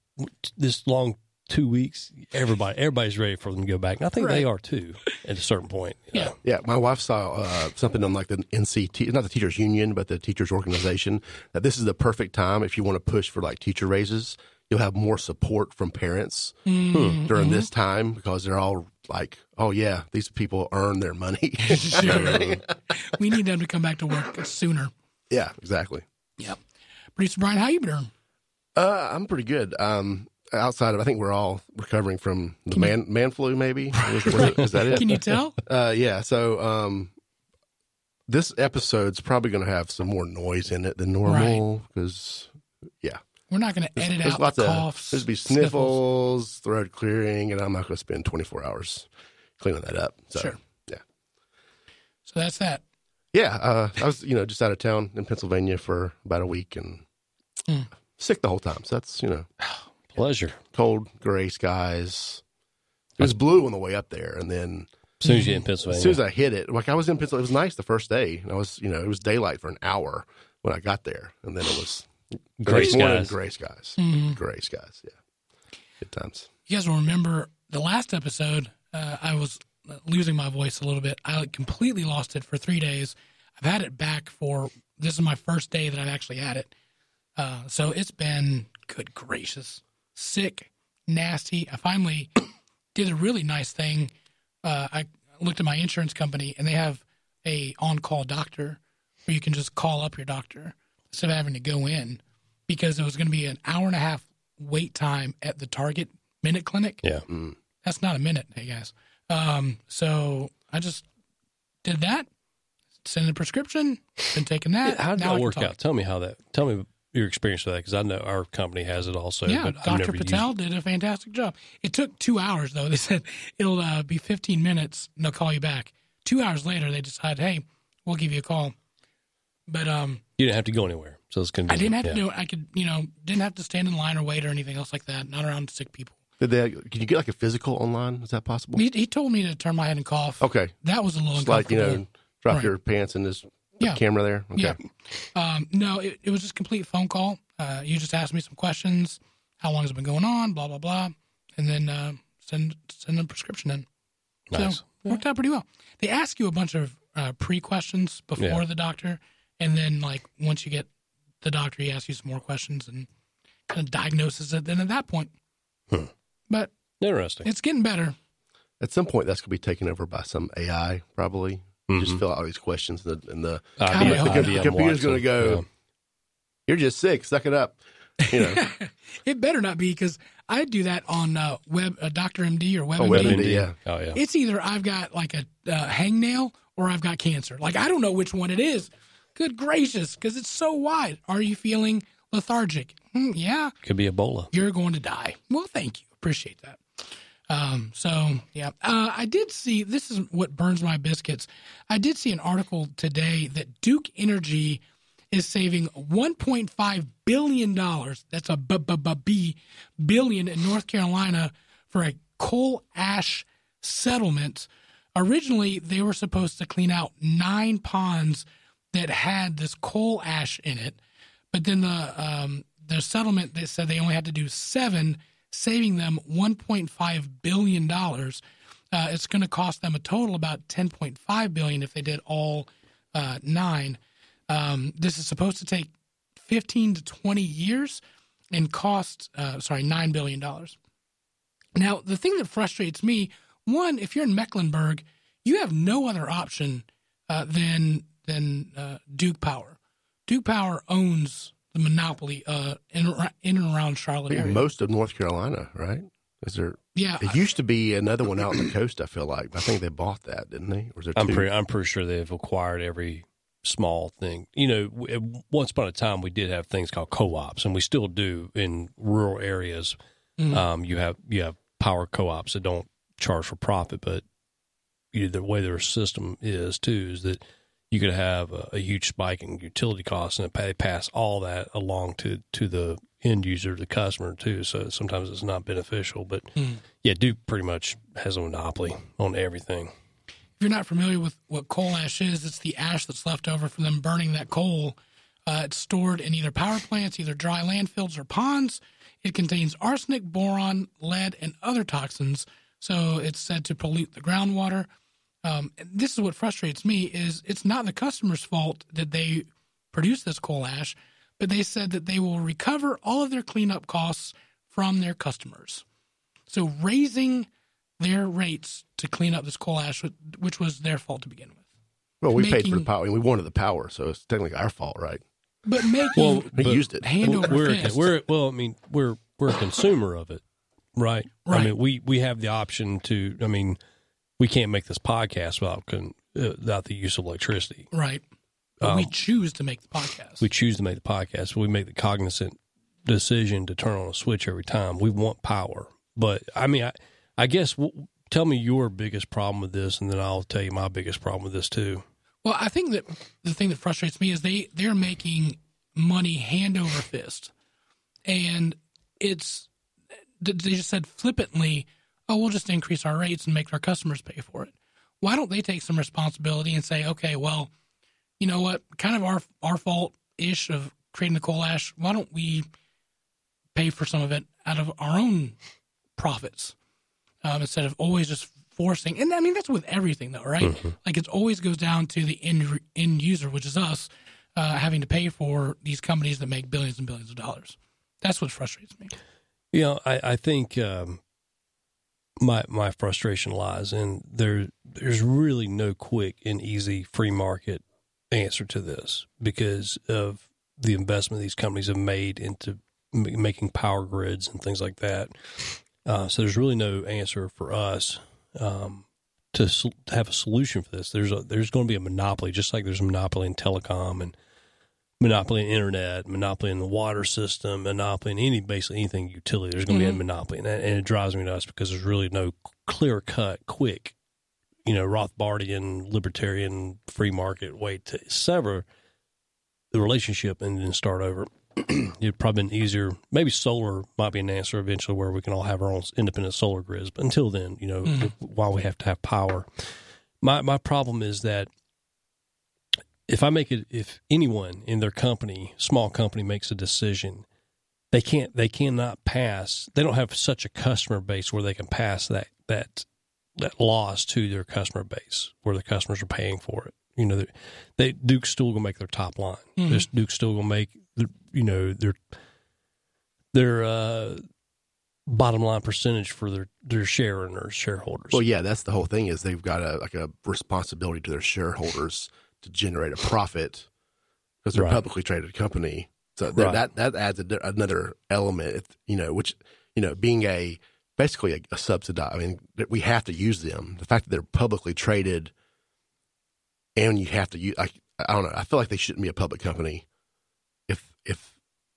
w- this long two weeks, everybody everybody's ready for them to go back. And I think they are too at a certain point. Uh, you Yeah. know. Yeah, my wife saw uh, something on like the NCT, not the teachers union, but the teachers organization. That this is the perfect time if you want to push for like teacher raises. You'll have more support from parents Mm, hmm, during mm-hmm. this time because they're all like, "Oh yeah, these people earn their money." Sure. we need them to come back to work sooner. yeah, exactly. Yep. Producer Brian, how you been? doing? Uh, I'm pretty good. Um, outside of, I think we're all recovering from the man man flu. Maybe was, was it, is that it? Can you tell? Uh, yeah. So, um, this episode's probably going to have some more noise in it than normal because, yeah, We're not going to edit there's out lots the of coughs. there's be sniffles, throat clearing, and I'm not going to spend 24 hours cleaning that up. So, Sure. yeah, So that's that. yeah. Uh, I was you know just out of town in Pennsylvania for about a week and Mm. sick the whole time. So that's you know Pleasure. cold gray skies. It was blue on the way up there, and then As soon as you get in As Pennsylvania. soon as I hit it, like I was in Pennsylvania, it was nice the first day. And I was, you know, it was daylight for an hour when I got there, and then it was the Gray next morning, skies. gray skies, gray skies. Yeah, good times. You guys will remember the last episode. Uh, I was losing my voice a little bit. I like, completely lost it for three days. I've had it back for this is my first day that I've actually had it. Uh, so it's been good gracious, sick, nasty. I finally did a really nice thing. Uh, I looked at my insurance company, and they have a on-call doctor where you can just call up your doctor instead of having to go in because it was going to be an hour and a half wait time at the Target Minute Clinic. yeah. That's not a minute, hey guys. Um, so I just did that. Sent a prescription. Been taking that. How did Now I that can work talk. out? Tell me how that. Tell me your experience with that because I know our company has it also. Yeah, but I've Dr. never used Patel did a fantastic job. It took two hours, though. They said it'll uh, be 15 minutes and they'll call you back. Two hours later, they decided, hey, we'll give you a call. But um, it. You didn't have to go anywhere, so it's I convenient. didn't have Yeah. to do it. I could, you know, didn't have to stand in line or wait or anything else like that, not around sick people. Did they? Can you get like a physical online? Is that possible? He, he told me to turn my head and cough. Okay, That was a little just like you uncomfortable. know, drop Right. your pants and just put Yeah. the camera there. Okay. Yeah. Um, no, it, it was just a complete phone call. Uh, you just asked me some questions, how long has it been going on, blah blah blah, and then uh, send send a prescription in. Nice. So worked out pretty well. They ask you a bunch of uh, pre questions before Yeah. the doctor, and then like once you get the doctor, he asks you some more questions and kind of diagnoses it. Then at that point, Hmm. but Interesting. it's getting better. At some point, that's going to be taken over by some AI, probably. Just Mhm. fill out all these questions, and the, and the I IBM, hope not. IBM Computer's gonna Watson. go- Yeah. you're just sick. Suck it up. You know, It better not be because I do that on uh, web uh, Doctor MD or Oh, WebMD. WebMD. Yeah. Oh yeah. it's either I've got like a uh, hangnail or I've got cancer. Like I don't know which one it is. Good gracious, because it's so wide. Are you feeling lethargic? Hmm, yeah, Could be Ebola. you're going to die. Well, thank you, appreciate that. Um, so yeah, uh, I did see this is what burns my biscuits. I did see an article today that Duke Energy is saving 1.5 billion dollars. That's a b b b b billion in North Carolina for a coal ash settlement. Originally, they were supposed to clean out nine ponds that had this coal ash in it, but then the um, the settlement they said they only had to do seven, saving them 1.5 billion dollars. Uh, it's going to cost them a total about 10.5 billion if they did all uh, nine. Um, this is supposed to take 15 to 20 years and cost uh, sorry nine billion dollars. Now, the thing that frustrates me, one, if you're in Mecklenburg, you have no other option uh, than than uh, Duke Power. Duke Power owns the monopoly uh, in, ar- in and around Charlotte I think area. most of North Carolina, right? Is there? Yeah. It used to be another one out on the coast. I feel like I think they bought that, didn't they? Or is there I'm two? pretty I'm pretty sure they've acquired every small thing. You know, w- once upon a time we did have things called co-ops, and we still do in rural areas. Mhm. Um, you have you have power co-ops that don't charge for profit, but you, the way their system is too is that you could have a, a huge spike in utility costs, and they pass all that along to to the end user, the customer too. So sometimes it's not beneficial, but Mhm. yeah, Duke pretty much has a monopoly on everything. if you're not familiar with what coal ash is, it's the ash that's left over from them burning that coal. Uh, it's stored in either power plants, either dry landfills or ponds. It contains arsenic, boron, lead, and other toxins, so it's said to pollute the groundwater. Um, and this is what frustrates me: is it's not the customer's fault that they produce this coal ash, but they said that they will recover all of their cleanup costs from their customers. So raising their rates to clean up this coal ash, wh- which was their fault to begin with. Well, we paid for the making- power. We wanted the power, so it's technically our fault, right? But making Well, We But- used it. hand Well, over we're, fist. we're well. I mean, we're we're a consumer of it, right? I Right. mean, we we have the option to. I mean, we can't make this podcast without con, uh, without the use of electricity. right. But we Um, choose to make the podcast. We choose to make the podcast, but we make the cognizant decision to turn on a switch every time. We want power, but I mean, I I guess w- tell me your biggest problem with this, and then I'll tell you my biggest problem with this too. well, I think that the thing that frustrates me is they they're making money hand over fist, and it's they just said flippantly, "Oh, we'll just increase our rates and make our customers pay for it." Why don't they take some responsibility and say, "Okay, well, you know what? Kind of our our fault ish of creating the coal ash. Why don't we pay for some of it out of our own profits um, instead of always just forcing?" And I mean, that's with everything, though, right? Like it always goes down to the end end user, which is us, uh, having to pay for these companies that make billions and billions of dollars. That's what frustrates me. You know, I, I think um, my my frustration lies in there. There's really no quick and easy free market answer to this because of the investment these companies have made into m- making power grids and things like that. Uh, so there's really no answer for us um, to, sol- to have a solution for this. There's a, there's going to be a monopoly, just like there's a monopoly in telecom and monopoly in internet, monopoly in the water system, monopoly in any basically anything utility. There's going to be a monopoly, and, that, and it drives me nuts because there's really no clear cut, quick, you know, Rothbardian, libertarian, free market way to sever the relationship and then start over. It'd probably been easier. Maybe solar might be an answer eventually, where we can all have our own independent solar grids. But until then, you know, while we have to have power, my my problem is that if I make it, if anyone in their company, small company, makes a decision, they can't, they cannot pass. They don't have such a customer base where they can pass that that that loss to their customer base, where the customers are paying for it. You know, they, they Duke's still gonna make their top line. Mhm. This Duke's still gonna make, the, you know, their their uh, bottom line percentage for their their share owners, shareholders. Well, yeah, that's the whole thing is they've got a like a responsibility to their shareholders to generate a profit because they're Right. a publicly traded company. So th- Right. that that adds a, another element, it- you know, which you know, being a basically a, a subsidized. I mean, that we have to use them. The fact that they're publicly traded, and you have to use. I, I don't know. I feel like they shouldn't be a public company if if